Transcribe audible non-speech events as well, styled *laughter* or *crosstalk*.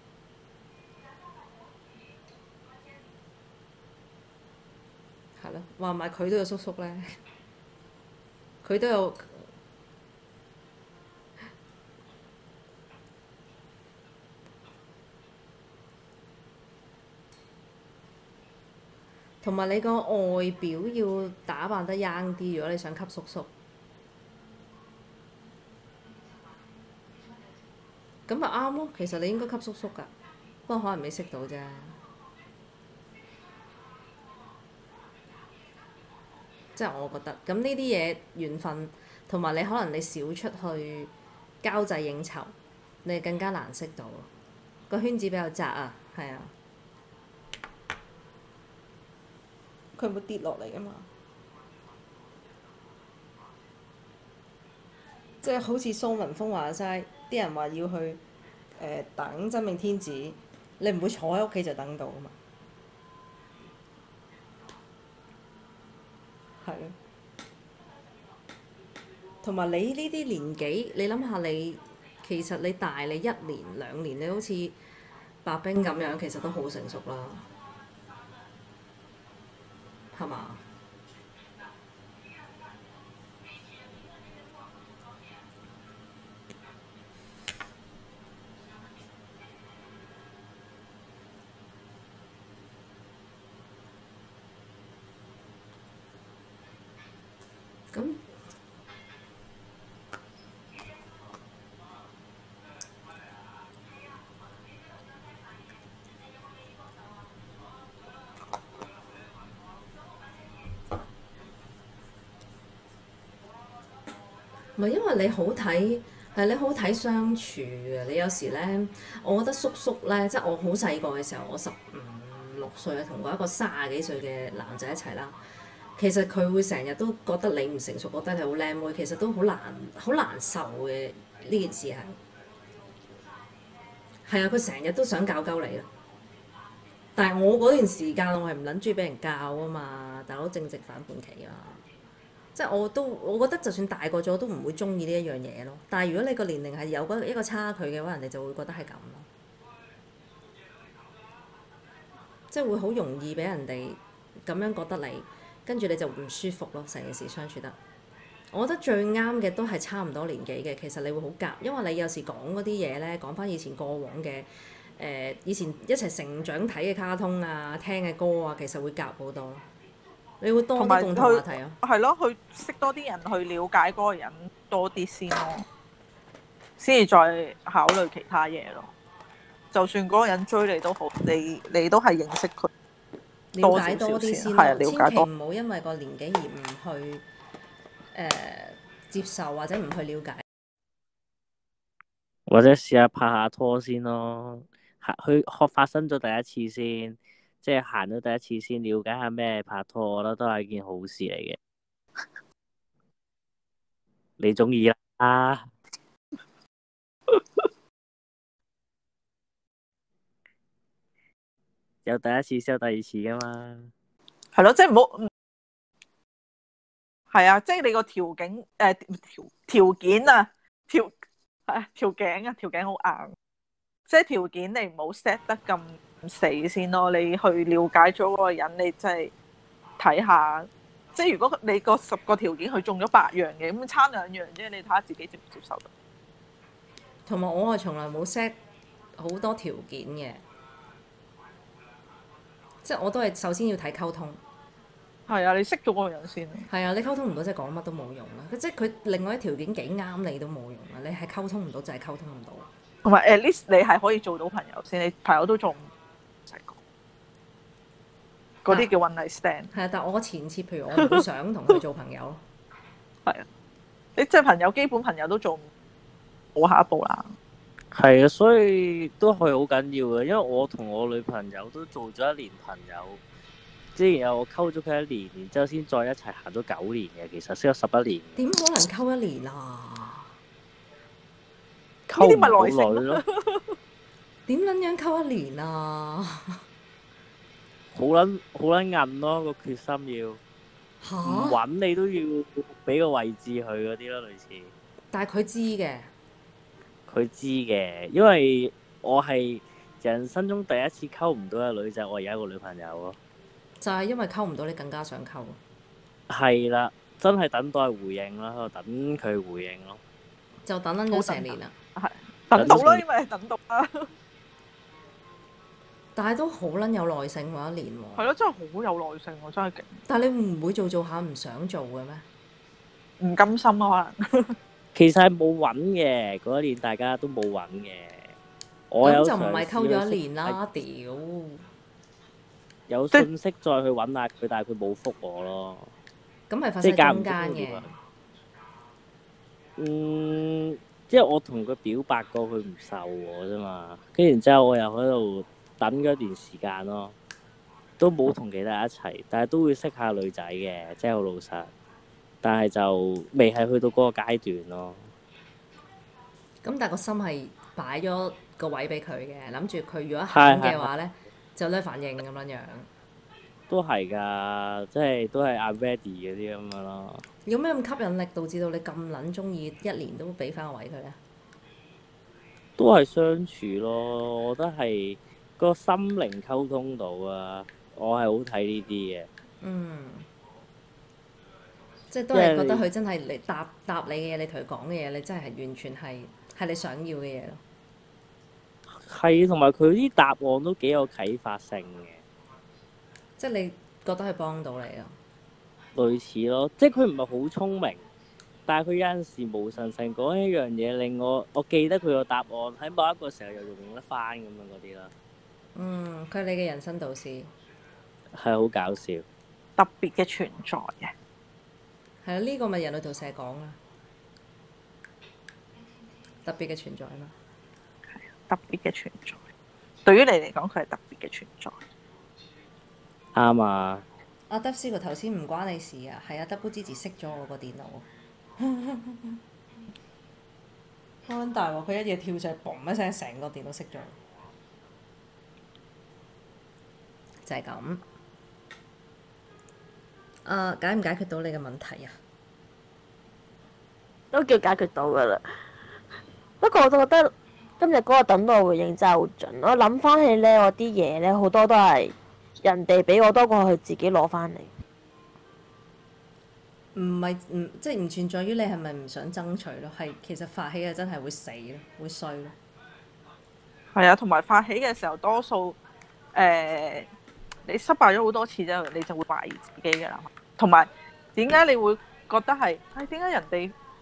係咯，話埋佢都有叔叔咧， *laughs* 佢都有。同埋你個外表要打扮得 young 啲，如果你想吸叔叔，咁咪啱咯。其實你應該吸叔叔㗎，不過可能未識到啫。即係我覺得，咁呢啲嘢緣分，同埋你可能你少出去交際應酬，你更加難識到。個圈子比較窄啊，係啊。佢會跌落嚟噶啊嘛。即係好似蘇文峰話齋，啲人話要去誒、呃等真命天子，你唔會坐喺屋企就等到啊嘛。係咯。同埋你呢啲年紀，你諗下你其實你大你一年兩年，你好似白冰咁樣，其實都好成熟啦。係嘛？咁唔係因為你好睇，係你好睇相處嘅。你有時咧，我覺得叔叔咧，即係我好細個嘅時候，我十五六歲啊，同過一個三十幾歲嘅男仔一齊啦。其實佢會成日都覺得你唔成熟，覺得你好靚妹，其實都好難好難受嘅呢件事係。係啊，佢成日都想教鳩你啦。但係我嗰段時間，我係唔撚中意俾人教啊嘛，大佬正值反叛期啊，即係我都我覺得就算大個咗都唔會中意呢一樣嘢咯。但係如果你個年齡係有嗰一個差距嘅話，人哋就會覺得係咁咯，即係會好容易俾人哋咁樣覺得你，跟住你就唔舒服咯，成件事相處得。我覺得最啱嘅都係差唔多年紀嘅，其實你會好夾，因為你有時講嗰啲嘢咧，講翻以前過往嘅誒、呃以前一齊成長睇嘅卡通啊、聽嘅歌啊，其實會夾好多咯。你會多同埋啲共同佢話題咯。係咯，去識多啲人去了解嗰個人多啲先咯，先至再考慮其他嘢咯。就算嗰個人追你都好，你你都係認識佢。啊了解多啲先咯，多少少先係啊千了解祈多唔好因為個年紀而唔去誒、呃接受或者唔去了解。或者試下拍下拖先咯，行去學發生咗第一次先，即係行咗第一次先，了解下咩拍拖，我覺得都係一件好事嚟嘅。你中意啦， *laughs* 有第一次先有第二次噶嘛，係咯，即係唔好。唔係啊，即係你個條件誒條條件啊條啊條頸啊條頸好硬，即係條件你唔好 set 得咁死先咯。你去了解咗嗰個人，你真係睇下。即係如果你個十個條件佢中咗八樣嘅，咁差兩樣啫，你睇下自己接唔接受到。同埋我係從來冇 set 好多條件嘅，即係我都係首先要睇溝通。係啊，你識咗嗰個人先。係啊，你溝通唔到即係講乜都冇用啦。即係佢另外一條件幾啱你都冇用啦。你係溝通唔到就係溝通唔到。同埋 at least 你係可以做到朋友先，你朋友都做唔成嗰啲叫 one night stand。係啊，但我前設譬如我唔會想同佢做朋友 *laughs* 咯。你即係朋友，基本朋友都做唔好下一步啦。係啊，所以都係好緊要嘅，因為我同我女朋友都做咗一年朋友，之前我溝咗佢一年，然之後先再一齊行咗九年嘅，其實識咗十一年。點可能溝一年啊？呢溝啲咪唔耐性到女咯，點撚樣溝一年啊？好撚好撚硬咯，個決心要嚇、唔揾你都要俾個位置佢嗰啲咯，類似但係佢知嘅，佢知嘅，因為我係人生中第一次溝唔到嘅女仔，我而家個女朋友咯，就係、因為溝唔到你更加想溝。係啦，真係等待回應啦，喺度等佢回應咯。就等撚咗成年啦，等到啦，等因為等到啦，但係都好撚有耐性喎一年係喎。咯，真係好有耐性喎，真係勁，但係你唔會做做下唔想做嘅咩？唔甘心啊，可能其實係冇揾嘅，嗰一年大家都冇揾嘅。我有咁就唔嘗係試溝咗去一年啦，屌！有即係信息再去揾下佢，但係佢冇覆我咯。咁咪發即生中係間唔中間會嘅點啊。嗯，即係我同佢表白過，佢唔受我啫嘛。跟住然之後，我又喺度等咗一段時間咯，都冇同其他人一齊，但係都會識下女仔嘅，即係好老實。但係就未係去到嗰個階段咯。咁但係個心係擺咗個位俾佢嘅，諗住佢如果係肯係嘅話咧，就咧反應咁樣樣。都係㗎，即係都係 I'm ready 嗰啲咁樣咯。有咩咁吸引力導致到你咁撚中意一年都俾翻個位佢咧？都係相處咯，我覺得係個心靈溝通到啊，我係好睇呢啲嘅。嗯，即係都係覺得因為佢真係你答答你嘅嘢，你同佢講嘅嘢，你真係完全係係你想要嘅嘢咯。係，同埋佢啲答案都幾有啟發性嘅，即係你覺得佢幫到你咯。類似咯，即係佢唔係好聰明，但係佢有陣時無神神講一樣嘢，令我我記得佢個答案喺某一個時候又用得翻咁樣嗰啲啦，嗯，佢係你嘅人生導師，係好搞笑。特別嘅存在嘅。係啊，呢、個咪人類圖成日講啊，特別嘅存在啊嘛。特別嘅存在，對於你嚟講，佢係特別嘅存在。啱啊！阿德斯個頭先唔關你事啊，係啊，德布之治熄咗我個電腦。 *laughs* 咁大鑊，佢一嘢跳上去，嘣一聲，成個電腦熄咗。就係咁。啊，解唔解決到你嘅問題啊？都叫解決到噶啦。不過我都覺得今日嗰個等待回應真係好準。我諗翻起咧，我啲嘢咧好多都係人哋俾我多過佢自己攞翻嚟。唔係唔即係唔存在於你係咪唔想爭取咯，係其實發起啊真係會死咯，會衰咯。係啊，同埋發起嘅時候，多數誒、呃你失敗咗好多次之後，你就會懷疑自己㗎啦。同埋點解你會覺得係？唉、點解人哋